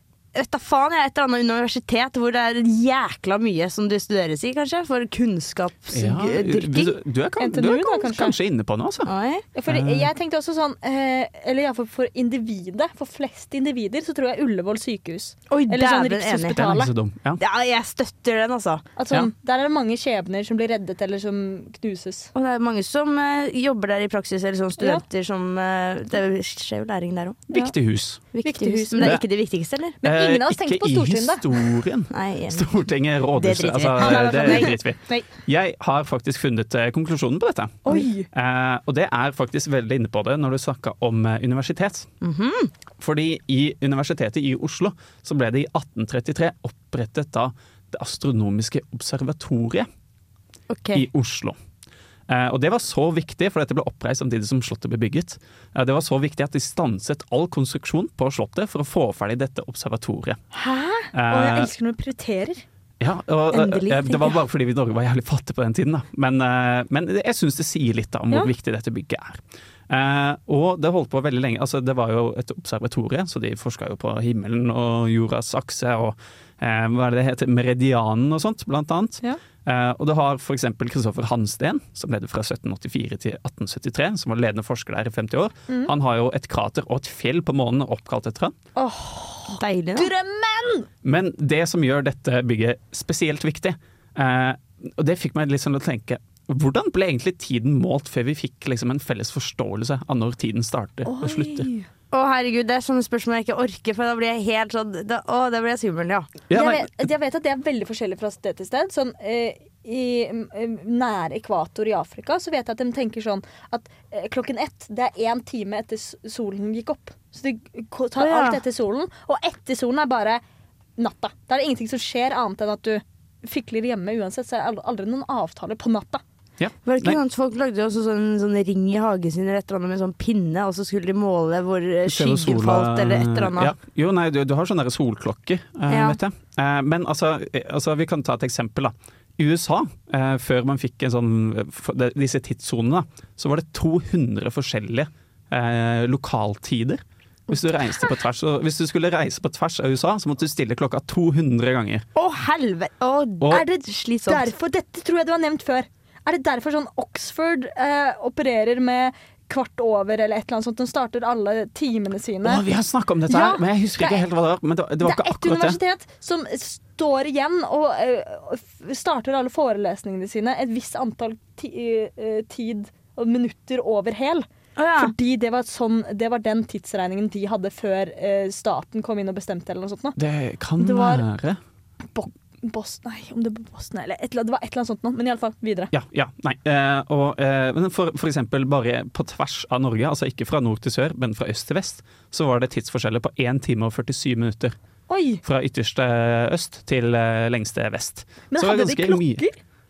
Vet da faen, jeg er et eller annet universitet hvor det er jækla mye som det studeres i, kanskje? For kunnskapsdyrking. du, du er, kan, NTNU du er da, kan, kanskje? kanskje inne på noe, altså. Oi. Fordi jeg tenkte også sånn eh, Eller iallfall for individet. For flest individer så tror jeg Ullevål sykehus. Oi, Eller sånn Den dæven enig. er Rikshospitalet. ikke så dum. Ja. Ja, jeg støtter den, altså. At sånn, Der er det mange skjebner som blir reddet eller som knuses. Og det er mange som eh, jobber der i praksis, eller sånn studenter som eh, Det skjer jo læring der òg. Viktig hus. Viktig Viktig hus. hus. Men det er Det- ikke det viktigste, eller? Men Eh, ingen av oss tenkte på Stortinget, da. Ikke i historien. Nei, enig. Stortinget, rådhuset, Det driter vi i. altså, Ja, nei, det nei, nei. driter vi i. Nei. Jeg har faktisk funnet eh, konklusjonen på dette. Oi! Eh, og det er faktisk veldig inne på det når du snakka om eh, universitet. Fordi i Universitetet i Oslo så ble det i 1833 opprettet da Det astronomiske observatoriet Ok. i Oslo. Eh, og det var så viktig, for dette ble oppreist samtidig som Slottet ble bygget. Eh, det var så viktig at de stanset all konstruksjon på Slottet for å få ferdig dette observatoriet. Hæ? Og jeg Eh, elsker når du prioriterer. ja, og, Endelig, eh, tenker det var bare fordi vi i Norge var jævlig fattige på den tiden. Da. Men, eh, men jeg syns det sier litt da, om hvor Ja. viktig dette bygget er. Eh, og det holdt på veldig lenge. Altså, det var jo et observatorie, så de forska jo på himmelen og jordas akse og eh, hva er det det heter, meridianen og sånt, blant annet. Ja. Eh, og det har f.eks. Kristoffer Hansten, som levde fra 1784 til 1873, som var ledende forsker der i 50 år. Han har jo et krater og et fjell på månen oppkalt etter han. Deilig, da. Drømmen! Men det som gjør dette bygget spesielt viktig, eh, og det fikk meg litt sånn til å tenke Hvordan ble egentlig tiden målt før vi fikk liksom en felles forståelse av når tiden starter og slutter? Å, herregud, det er sånne spørsmål jeg ikke orker, for da blir jeg helt sånn da, Å, da blir jeg svimmel, ja. Ja, jeg, nei, vet, jeg vet at det er veldig forskjellig fra sted til sted. Sånn, eh, i, eh, nær ekvator i Afrika så vet jeg at de tenker sånn at eh, klokken ett det er én time etter s- solen gikk opp. Så de ko- tar Å, ja. alt etter solen, og etter solen er bare natta. Da er det ingenting som skjer annet enn at du fikler hjemme uansett, så er det aldri- aldri noen avtaler på natta. Ja. Var det ikke Nei, sånn at Folk lagde jo også sånn, sånn ring i hagen sin eller et eller annet med sånn pinne, og så skulle de måle hvor eh, se hvor skyggen sola- falt eller et eller annet. Ja. Jo, nei, du, du har sånne der solklokker, eh, Ja. vet jeg. Eh, men altså, eh, altså, vi kan ta et eksempel, da. I USA, eh, før man fikk en sånn, for de- disse tidssonene, da, så var det 200 forskjellige eh, lokaltider. Hvis du, reiste på tvers, så hvis du skulle reise på tvers av USA, så måtte du stille klokka 200 ganger. Å, helvete! Å, Og- er det slitsomt? Derfor, dette tror jeg du har nevnt før. Er det derfor sånn Oxford eh, opererer med kvart over eller et eller annet sånt? De starter alle timene sine. Å, vi har snakka om dette Ja, her, men jeg det husker er- ikke helt hva det var. Men det, var- det var det ikke er ett akkurat det. universitet som står igjen og eh, f- starter alle forelesningene sine et visst antall ti, eh, tid og minutter over hel. Å, ja. Fordi det var, sånn, det var den tidsregningen de hadde før eh, staten kom inn og bestemte. eller noe sånt. nå. Det kan Det var- være Bos nei, om det var Bosnia eller et eller annet, Det var et eller annet sånt nå, men iallfall videre. Ja, ja, nei. Eh, og, eh, men for, for eksempel bare på tvers av Norge, altså ikke fra nord til sør, men fra øst til vest, så var det tidsforskjeller på 1 time og 47 minutter. Oi! Fra ytterste øst til eh, lengste vest. Men Så det var hadde de ganske mye. klokker?